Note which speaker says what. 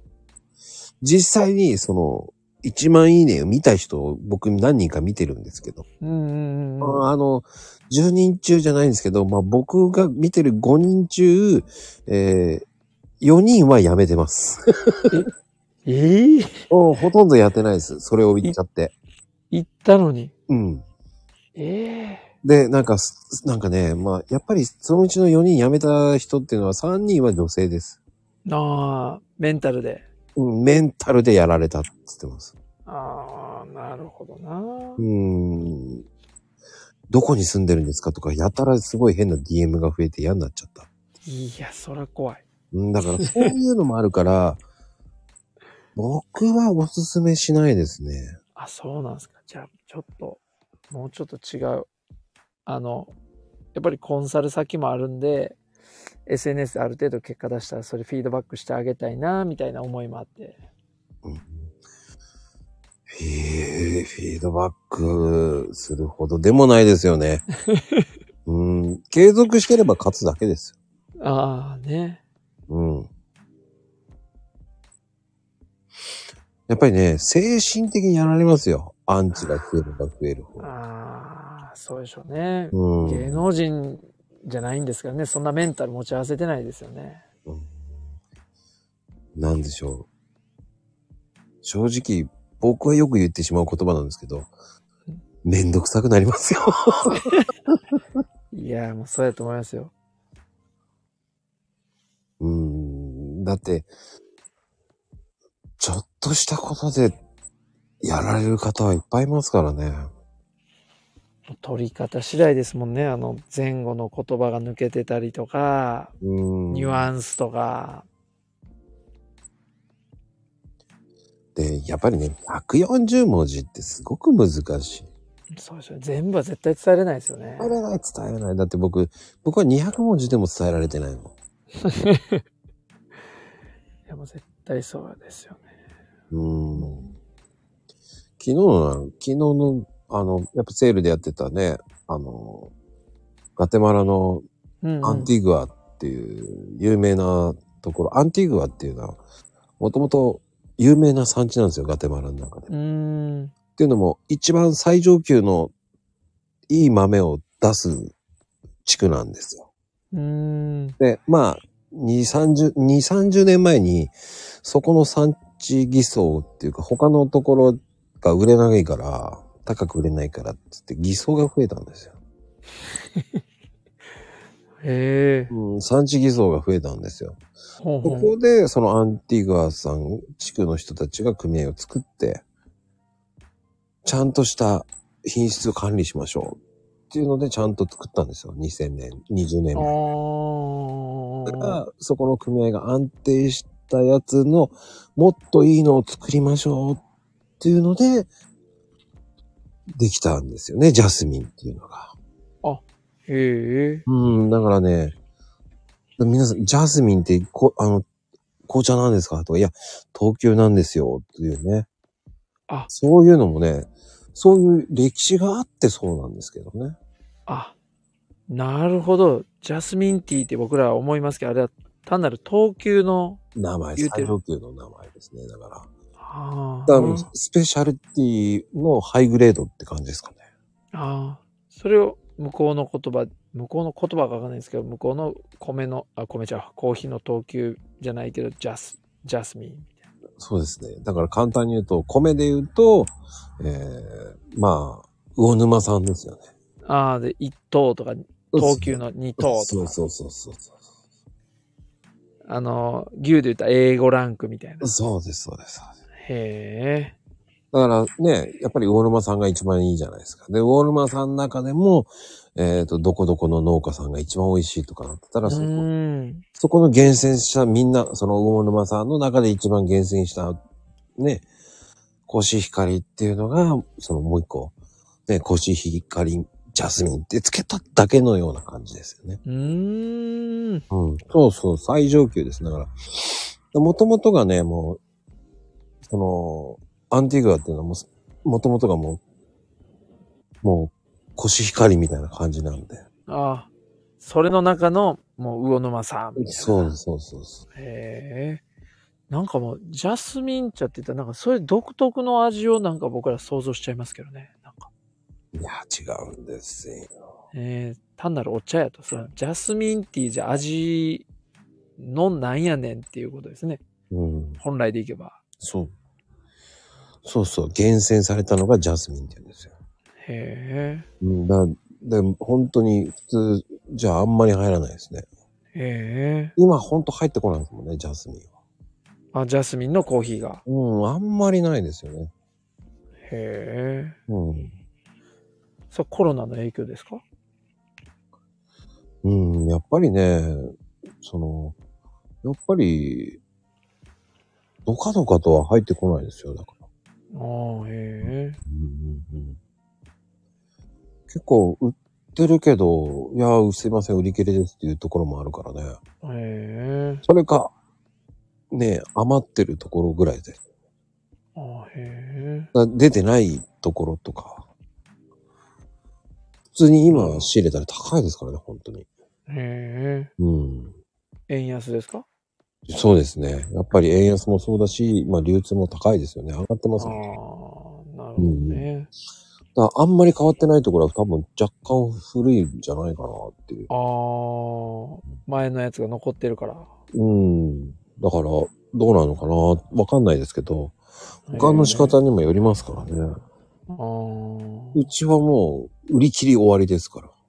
Speaker 1: 実際に、その、1万いいねを見た人を僕何人か見てるんですけど。
Speaker 2: あ、うんうんうんうん。
Speaker 1: あの、10人中じゃないんですけど、まあ、僕が見てる5人中、えー、4人はやめてます。
Speaker 2: ええ
Speaker 1: もうほとんどやってないです。それを言っちゃって。
Speaker 2: 行ったのに。
Speaker 1: うん。
Speaker 2: ええ
Speaker 1: で、なんかす、なんかね、まあ、やっぱりそのうちの4人辞めた人っていうのは3人は女性です。
Speaker 2: ああ、メンタルで。
Speaker 1: うん、メンタルでやられたって言ってます。
Speaker 2: ああ、なるほどな。
Speaker 1: うーん。どこに住んでるんですかとか、やたらすごい変な DM が増えて嫌になっちゃった。
Speaker 2: いや、そら怖い。
Speaker 1: うん、だからそういうのもあるから、僕はおすすめしないですね。
Speaker 2: あ、そうなんですか。じゃあ、ちょっと、もうちょっと違う。あの、やっぱりコンサル先もあるんで、SNS である程度結果出したらそれフィードバックしてあげたいな、みたいな思いもあって。
Speaker 1: へえ、フィードバックするほどでもないですよね。うん、継続してれば勝つだけです
Speaker 2: ああ、ね。
Speaker 1: よ。うん。やっぱりね、精神的にやられますよ。アンチが増えれば増えるほど。
Speaker 2: ああ、そうでしょうね。
Speaker 1: うん。
Speaker 2: 芸能人じゃないんですからね、そんなメンタル持ち合わせてないですよね。
Speaker 1: うんなんでしょう。正直、僕はよく言ってしまう言葉なんですけど
Speaker 2: うん、
Speaker 1: めんどくさくなりますよ。
Speaker 2: いやー、もうそうやと思いますよ。
Speaker 1: うーん。だって、ちょっとしたことでやられる方はいっぱいいますからね。
Speaker 2: 取り方次第ですもんね。あの、前後の言葉が抜けてたりとか、
Speaker 1: うーん。
Speaker 2: ニュアンスとか。
Speaker 1: で、やっぱりね、140文字ってすごく難しい。
Speaker 2: そうですよね。全部は絶対伝えれないですよね
Speaker 1: 伝。えれない、伝えれない。だって僕、僕は200文字でも伝えられてないも
Speaker 2: いや、もう絶対そうですよね。
Speaker 1: ん。うーん。昨日の、昨日の、あの、やっぱセールでやってたね、あの、ガテマラの
Speaker 2: うん、うん。
Speaker 1: アンティグアっていう有名なところ、アンティグアっていうのは、もともと有名な産地なんですよ、ガテマラの中で。
Speaker 2: うーん。
Speaker 1: っていうのも、一番最上級のいい豆を出す地区なんですよ。
Speaker 2: うーん。
Speaker 1: で、まあ、2、30、2、30年前に、そこの産地偽装っていうか、他のところが売れないから、高く売れないからって言って偽装が増えたんですよ。
Speaker 2: へえ。
Speaker 1: うん、産地偽装が増えたんですよ。
Speaker 2: ほう
Speaker 1: こ
Speaker 2: ほ
Speaker 1: こで、そのアンティグアさん地区の人たちが組合を作って、ちゃんとした品質を管理しましょうっていうので、ちゃんと作ったんですよ。2000年、20年前。
Speaker 2: う。
Speaker 1: だか
Speaker 2: ああ。
Speaker 1: ら、そこの組合が安定したやつの、もっといいのを作りましょうっていうので、できたんですよね。ジャスミンっていうのが。
Speaker 2: へえ。
Speaker 1: うん、だからね、皆さん、ジャスミンってこ、あの、紅茶なんですかとか、いや、東急なんですよ、っていうね。
Speaker 2: あ
Speaker 1: そういうのもね、そういう歴史があってそうなんですけどね。
Speaker 2: あ、なるほど。ジャスミンティーって僕らは思いますけど、あれは単なる東急の、
Speaker 1: 名前、
Speaker 2: 言うて
Speaker 1: 最
Speaker 2: る
Speaker 1: 上級の名前ですね。だから。
Speaker 2: あ
Speaker 1: だ
Speaker 2: あ、
Speaker 1: からスペシャルティのハイグレードって感じですかね。
Speaker 2: ああ、それを向こうの言葉、向こうの言葉がわかんないですけど、向こうの米の、あ、米ちゃう、コーヒーの東急じゃないけど、ジャス、ジャスミンみたい
Speaker 1: そうですね。だから簡単に言うと、米で言うと、えー、まあ、魚沼さんですよね。
Speaker 2: な。ああ、で、一等とか、東急の二等
Speaker 1: そ
Speaker 2: と
Speaker 1: う
Speaker 2: か、
Speaker 1: そうそうそうそう。
Speaker 2: あの、牛で言ったら英語ランクみたいな。
Speaker 1: そうです、そうです。
Speaker 2: へえ、
Speaker 1: だからね、やっぱりウォルマさんが一番いいじゃないですか。で、ウォルマさんの中でも、えっ、と、どこどこの農家さんが一番美味しいとかなってた
Speaker 2: う
Speaker 1: ら、そこ
Speaker 2: ーん、
Speaker 1: そこの厳選したみんな、そのウォルマさんの中で一番厳選した、ね、コシヒカリっていうのが、そのもう一個、ね、コシヒカリ、ジャスミンってつけただけのような感じですよね。
Speaker 2: うーん、
Speaker 1: うん。そうそう、最上級です。だから、もともとがね、もう、その、アンティグアっていうのはもう、もともとがもう、もう、コシヒカリみたいな感じなんで。
Speaker 2: ああ、それの中の、もう、魚沼さんみたいな。
Speaker 1: そうそうそうそ
Speaker 2: へえ。なんかもう、ジャスミン茶って言ったら、なんかそういう独特の味をなんか僕ら想像しちゃいますけどね。なんか、
Speaker 1: う。いや、違うんですよ。
Speaker 2: えー、単なるお茶やと、そのジャスミンティーじゃ味のなんやねんっていうことですね。
Speaker 1: うん。
Speaker 2: 本来でいけば。
Speaker 1: そう。そうそう、厳選されたのがジャスミンって言うんですよ。
Speaker 2: へ
Speaker 1: うん、だで本当に普通じゃああんまり入らないですね。
Speaker 2: え。へえ。
Speaker 1: 今ほんと入ってこないですもんね、ジャスミンは。
Speaker 2: あ、ジャスミンのコーヒーが。
Speaker 1: うん、あんまりないですよね。
Speaker 2: へえ。
Speaker 1: うん。
Speaker 2: そう、コロナの影響ですか
Speaker 1: うん、やっぱりね、その、やっぱり、どかどかとは入ってこないですよ、だから。
Speaker 2: ああ、へえ。
Speaker 1: 結構売ってるけど、いや、すいません、売り切れですっていうところもあるからね。
Speaker 2: へえ。
Speaker 1: それか、ね、余ってるところぐらいで。
Speaker 2: ああ、へえ。
Speaker 1: だ出てないところとか。普通に今仕入れたら高いですからね、本当に。
Speaker 2: へ
Speaker 1: うん。
Speaker 2: え。円安ですか
Speaker 1: そうですね。やっぱり円安もそうだし、まあ流通も高いですよね。上がってま
Speaker 2: あ
Speaker 1: す
Speaker 2: あ、な
Speaker 1: ね。
Speaker 2: るほどね。
Speaker 1: だからあんまり変わってないところは多分若干古いんじゃないかなっていう。
Speaker 2: あー前のやつが残ってるから
Speaker 1: うん。だから、どうなのかなわかんないですけど、保管の仕方にもよりますからね。
Speaker 2: あー
Speaker 1: うちはもう、売り切り終わりですから。